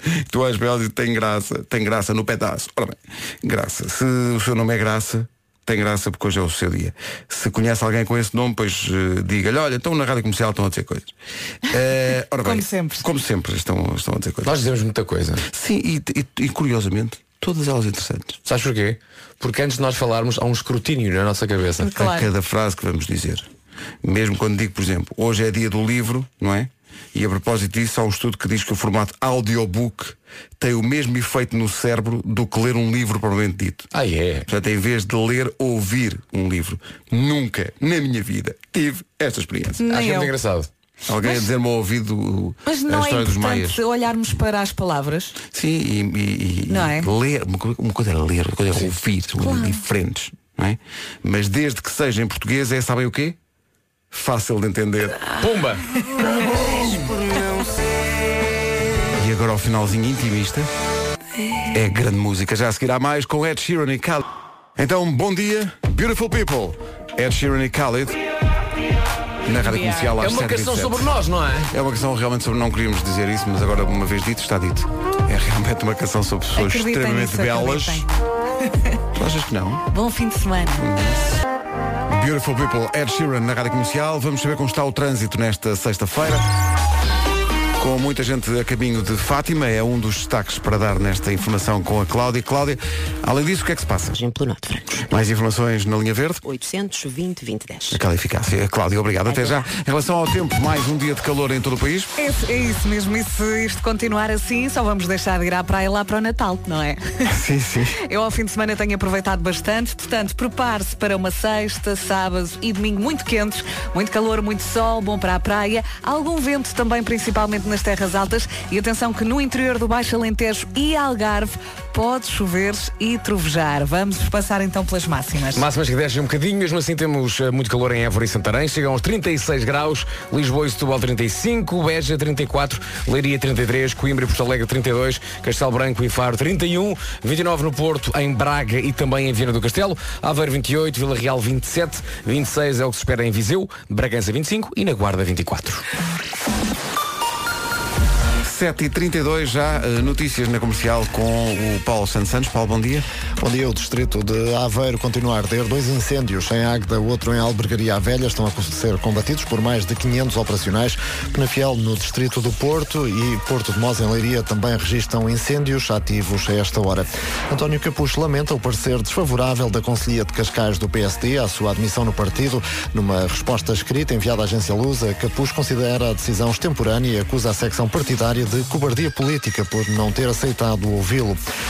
Tu és bela e tem graça, tem graça no pedaço. Ora bem, graça. Se o seu nome é graça, tem graça porque hoje é o seu dia. Se conhece alguém com esse nome, pois eh, diga-lhe, olha, estão na rádio comercial, estão a dizer coisas. Eh, ora bem, Como sempre. Como sempre estão, estão a dizer coisas. Nós dizemos muita coisa. Sim, e, e- e curiosamente, todas elas interessantes. Sabes porquê? Porque antes de nós falarmos há um escrutínio na nossa cabeça. A Claro. cada frase É que vamos dizer. Mesmo quando digo, por exemplo, hoje é dia do livro, não é? E a propósito disso, há um estudo que diz que o formato audiobook tem o mesmo efeito no cérebro do que ler um livro propriamente dito. Ah, é. Portanto, em vez de ler, ouvir um livro. Nunca, na minha vida, tive esta experiência. Acho é Nem eu. muito engraçado. Alguém a dizer-me ao ouvido o- Mas a não é história dos maias. importante olharmos para as palavras. Sim, e, e- e- Não é? ler, uma co- uma coisa é ler, outra coisa é ouvir, são diferentes, não é? Mas desde que seja em português é, sabem o quê? Fácil de entender. Pumba! E agora ao finalzinho intimista. É grande música, já a seguir há mais com Ed Sheeran e Khalid. Então, bom dia, beautiful people. Ed Sheeran e Khalid. Na rádio comercial às É uma 7h27. questão sobre nós, não é? É uma canção realmente sobre. Não queríamos dizer isso, mas agora, uma vez dito, está dito. É realmente uma canção sobre pessoas Acreditem extremamente nisso, belas. acreditem. Tu achas que não? Bom fim de semana. Beautiful People, Ed Sheeran na Rádio Comercial. Vamos saber como está o trânsito nesta sexta-feira. com muita gente a caminho de Fátima. É um dos destaques para dar nesta informação com a Cláudia. Cláudia, além disso, o que é que se passa? Exemplo pelo Norte de Francos. Mais informações na linha verde? 820 2010. Aquela eficácia. Cláudia, obrigado. Até já. Em relação ao tempo, mais um dia de calor em todo o país. Esse- é isso mesmo, e se isto continuar assim, só vamos deixar de ir à praia lá para o Natal, não é? Sim, sim. Eu ao fim de semana tenho aproveitado bastante, portanto, prepare-se para uma sexta, sábado e domingo muito quentes, muito calor, muito sol, bom para a praia, algum vento também, principalmente nas terras altas, e atenção que no interior do Baixo Alentejo e Algarve pode chover e trovejar. Vamos passar então pelas máximas. Máximas que descem um bocadinho, mesmo assim temos eh, muito calor em Évora e Santarém, chegam aos 36 graus, Lisboa e Setúbal 35, Beja 34, Leiria 33, Coimbra e Porto Alegre 32, Castelo Branco e um, Faro 31, 29 no Porto, em Braga e também em Viana do Castelo, Aveiro 28, Vila Real 27, 26 é o que se espera em Viseu, Bragança 25 e na Guarda 24. 7h32 já, eh, notícias na comercial com o Paulo Santos Santos. Paulo, bom dia. Bom dia, o distrito de Aveiro continua a arder. Dois incêndios em Águeda, outro em Albergaria à Velha, estão a ser combatidos por mais de 500 operacionais. Penafiel, no distrito do Porto, e Porto de Mós, em Leiria, também registram incêndios ativos a esta hora. António Capucho lamenta o parecer desfavorável da Conselhia de Cascais do PSD à sua admissão no partido. Numa resposta escrita enviada à agência Lusa, Capucho considera a decisão extemporânea e acusa a secção partidária de cobardia política por não ter aceitado ouvi-lo.